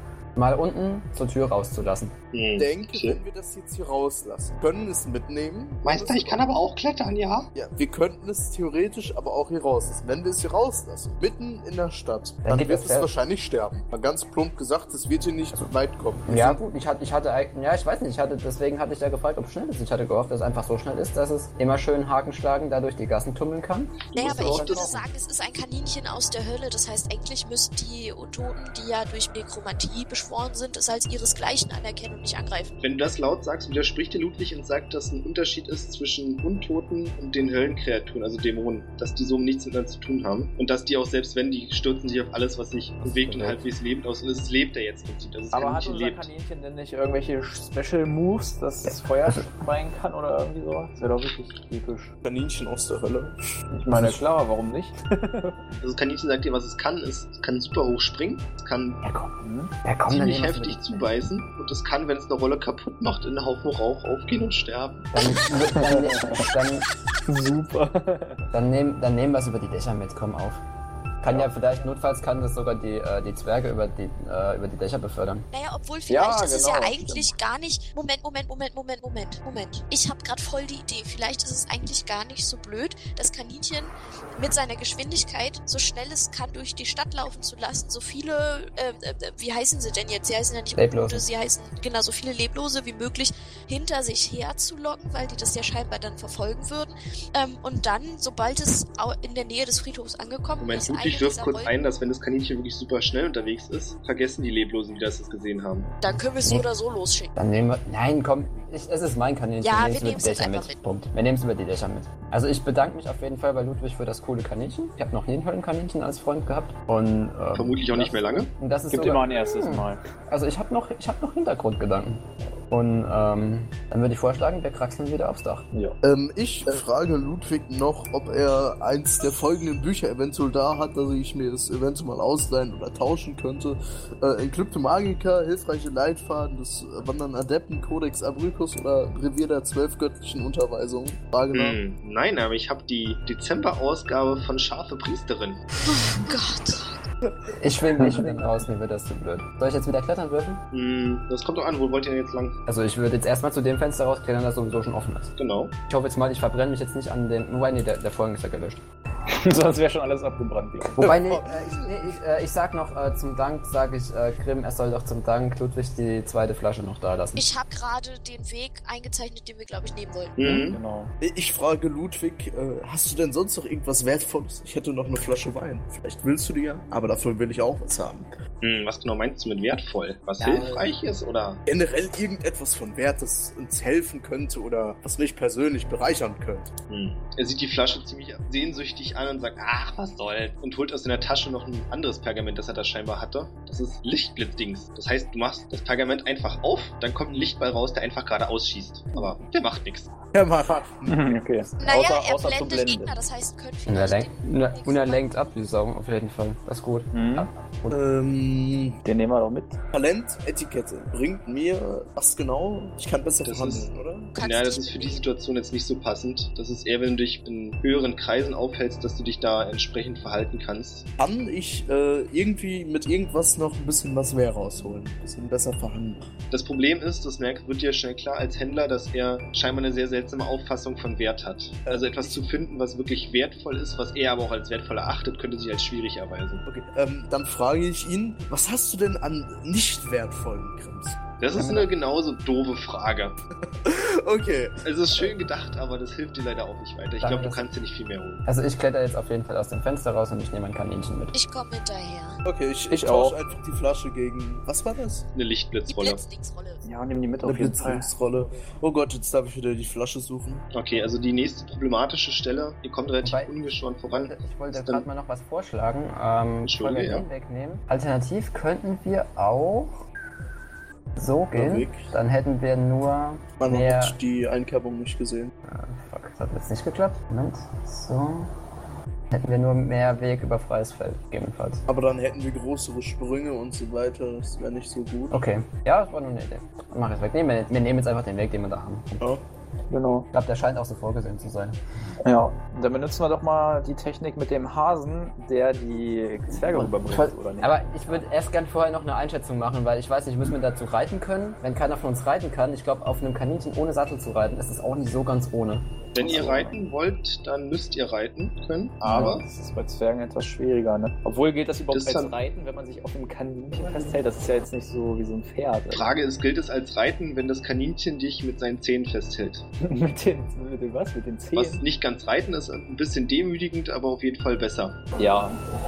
mal unten zur Tür rauszulassen. Hm. Ich denke, Schön. wenn wir das jetzt hier rauslassen, können es mitnehmen. Meister, ich kann aber auch klettern, ja? Ja, wir könnten es theoretisch aber auch hier rauslassen. Wenn wir es hier rauslassen, mitten in der Stadt, Dann dann, geht wird das es selbst. wahrscheinlich sterben. Mal ganz plump gesagt, es wird hier nicht weit kommen. Ja gut, ich hatte, ich hatte, eig- ja ich weiß nicht, ich hatte, deswegen hatte ich ja gefragt, ob es schnell ist. Ich hatte gehofft, dass es einfach so schnell ist, dass es immer schön Haken schlagen, dadurch die Gassen tummeln kann. Naja, aber musst aber auch ich würde kochen. sagen, es ist ein Kaninchen aus der Hölle. Das heißt, eigentlich müssten die Untoten, die ja durch Nekromantie beschworen sind, es als ihresgleichen anerkennen und nicht angreifen. Wenn du das laut sagst, widerspricht dir Ludwig und sagt, dass ein Unterschied ist zwischen Untoten und den Höllenkreaturen, also Dämonen, dass die so nichts miteinander zu tun haben und dass die auch selbst wenn, die stürzen sich auf alles, was sich bewegt und korrekt. halbwegs lebend aus und es lebt ja jetzt im Prinzip, also es Aber hat Kaninchen unser lebt. Kaninchen denn nicht irgendwelche Special Moves, dass das Feuer speien kann oder irgendwie so? Das wäre doch richtig typisch. Kaninchen aus der Hölle. Ich meine, klar, warum nicht? Also das Kaninchen sagt dir, was es kann, ist, es kann super hoch springen, es kann Ja komm, Hm? ja komm, dann ziemlich nehmen wir es heftig mit. zubeißen und es kann, wenn es eine Rolle kaputt macht, in einen Haufen Rauch aufgehen und sterben. Dann, dann, dann, Super. dann, nehmen, dann nehmen wir es über die Dächer mit, komm auf. Kann ja, vielleicht, notfalls kann das sogar die, äh, die Zwerge über die, äh, über die Dächer befördern. Naja, obwohl vielleicht Ja, ist es genau, ja eigentlich gar nicht. Moment, Moment, Moment, Moment, Moment, Moment. Ich habe gerade voll die Idee. Vielleicht ist es eigentlich gar nicht so blöd, das Kaninchen mit seiner Geschwindigkeit, so schnell es kann, durch die Stadt laufen zu lassen. So viele, äh, äh, wie heißen sie denn jetzt? Sie heißen ja nicht Leblose. Untote, sie heißen genau so viele Leblose wie möglich hinter sich herzulocken, weil die das ja scheinbar dann verfolgen würden. Ähm, und dann, sobald es au- in der Nähe des Friedhofs angekommen Moment, ist, Ludwig eine wirft dieser kurz Wolken- ein, dass wenn das Kaninchen wirklich super schnell unterwegs ist, vergessen die Leblosen, die das jetzt gesehen haben. dann können wir Hm? es so oder so losschicken. Dann nehmen wir. Nein, komm, ich, es ist mein Kaninchen. Ja, wir wir nehmen es über die nehmen's Dächer jetzt mit. einfach mit. Punkt. Wir nehmen es über die Dächer mit. Also ich bedanke mich auf jeden Fall bei Ludwig für das coole Kaninchen. Ich habe noch nie ein Höllenkaninchen als Freund gehabt. Und ähm, Vermutlich auch das- nicht mehr lange. Und das ist Gibt sogar, immer ein erstes Hm. Mal. Also ich habe noch, ich hab noch Hintergrundgedanken. Und ähm, dann würde ich vorschlagen, wir kraxeln wieder aufs Dach. Ja. Ähm, ich frage Ludwig noch, ob er eins der folgenden Bücher eventuell da hat, dass ich mir das eventuell mal ausleihen oder tauschen könnte. Äh, Encrypte Magica, hilfreiche Leitfaden des äh, wandernden Adepten, Codex Abricus oder Revier der zwölf göttlichen Unterweisungen. Frage nach. Hm, nein, aber ich habe die Dezember-Ausgabe von Scharfe Priesterin. Gott. Ich schwimme ich schwimm raus, mir wird das zu blöd. Soll ich jetzt wieder klettern würfeln? Hm, das kommt doch an, wo wollt ihr denn jetzt lang? Also ich würde jetzt erstmal zu dem Fenster rausklettern, das sowieso schon offen ist. Genau. Ich hoffe jetzt mal, ich verbrenne mich jetzt nicht an den... Wobei, nee, der, der Vorhang ist ja gelöscht. Sonst wäre schon alles abgebrannt. glaub ich. Wobei, nee, äh, ich, nee, ich, äh, ich sag noch äh, zum Dank, sage ich äh, Grimm, er soll doch zum Dank Ludwig die zweite Flasche noch da lassen. Ich habe gerade den Weg eingezeichnet, den wir, glaube ich, nehmen wollten. Mhm. Hm. Genau. Äh, Ich frage Ludwig, äh, hast du denn sonst noch irgendwas Wertvolles? Ich hätte noch eine Flasche Wein. Vielleicht willst du die ja, aber dafür will ich auch was haben. Hm, was genau meinst du mit wertvoll? Was Ja. hilfreich ist oder? Generell irgendetwas von Wert, das uns helfen könnte oder was mich persönlich bereichern könnte. Hm. Er sieht die Flasche ziemlich sehnsüchtig an und sagt, ach, was soll's? Und holt aus seiner Tasche noch ein anderes Pergament, das er da scheinbar hatte. Das ist Lichtblitzdings. Das heißt, du machst das Pergament einfach auf, dann kommt ein Lichtball raus, der einfach gerade ausschießt. Aber der macht nichts. Ja, mal. okay. Naja, außer er außer zum blendet Blenden. Gegner, das heißt, können Und er lenkt, vielleicht... und er- und er lenkt ab, die Sau, auf jeden Fall. Das ist gut. Mhm. Ähm, Den nehmen wir doch mit. Talent-Etikette bringt mir was genau? Ich kann besser Das verhandeln, ist- oder? Kannst ja, du das ist für die Situation jetzt nicht so passend. Das ist eher, wenn du dich in höheren Kreisen aufhältst, dass du dich da entsprechend verhalten kannst. Kann ich äh, irgendwie mit irgendwas noch ein bisschen was mehr rausholen? Ein bisschen besser verhandeln. Das Problem ist, das merkt, wird dir schnell klar als Händler, dass er scheinbar eine sehr seltsame Auffassung von Wert hat. Also etwas zu finden, was wirklich wertvoll ist, was er aber auch als wertvoll erachtet, könnte sich als schwierig erweisen. Okay, ähm, dann frage ich ihn, was hast du denn an nicht wertvollen Krims? Das ist eine genauso doofe Frage. Okay, Es ist schön gedacht, aber das hilft dir leider auch nicht weiter. Ich Danke, glaube, du das- kannst dir nicht viel mehr holen. Also ich kletter jetzt auf jeden Fall aus dem Fenster raus und ich nehme ein Kaninchen mit. Ich komme hinterher. okay, ich, ich, Ich tausche auch. einfach die Flasche gegen. Was war das? Eine Die Lichtblitzrolle. Blitzdingsrolle. Ja, nehmen die mit Eine auf jeden Fall. Blitzungsrolle. Oh Gott, jetzt darf ich wieder die Flasche suchen. Okay, also die nächste problematische Stelle, ihr kommt relativ Wobei- ungeschoren Ich voran. wollte, ich wollte Ist dann- gerade mal noch was vorschlagen. Ähm, ich wollte Entschuldige, ja. den wegnehmen. Alternativ könnten wir auch so gehen. Weg. Dann hätten wir nur Man mehr. hat die Einkerbung nicht gesehen. Ah, fuck, das hat jetzt nicht geklappt. Moment. So. Hätten wir nur mehr Weg über freies Feld, gegebenenfalls. Aber dann hätten wir größere Sprünge und so weiter. Das wäre nicht so gut. Okay. Ja, das war nur eine Idee. Dann Mach ich weg. Nee, wir, wir nehmen jetzt einfach den Weg, den wir da haben. Ich Ja. Genau. glaube, der scheint auch so vorgesehen zu sein. Ja. Dann benutzen wir doch mal die Technik mit dem Hasen, der die Zwerge rüberbringt, Voll- oder nicht? Aber ich würde erst gern vorher noch eine Einschätzung machen, weil ich weiß nicht, müssen wir dazu reiten können? Wenn keiner von uns reiten kann, ich glaube, auf einem Kaninchen ohne Sattel zu reiten, ist es auch nicht so ganz ohne. Wenn ihr reiten wollt, dann müsst ihr reiten können, aber Ja, das ist bei Zwergen etwas schwieriger, ne? Obwohl geht das überhaupt Das ist als dann- Reiten, wenn man sich auf einem Kaninchen festhält? Das ist ja jetzt nicht so wie so ein Pferd. die Frage ist, gilt es als Reiten, wenn das Kaninchen dich mit seinen Zähnen festhält? mit, den, mit dem was? Mit den Was Zehen? nicht ganz Reiten ist, ein bisschen demütigend, aber auf jeden Fall besser. Ja.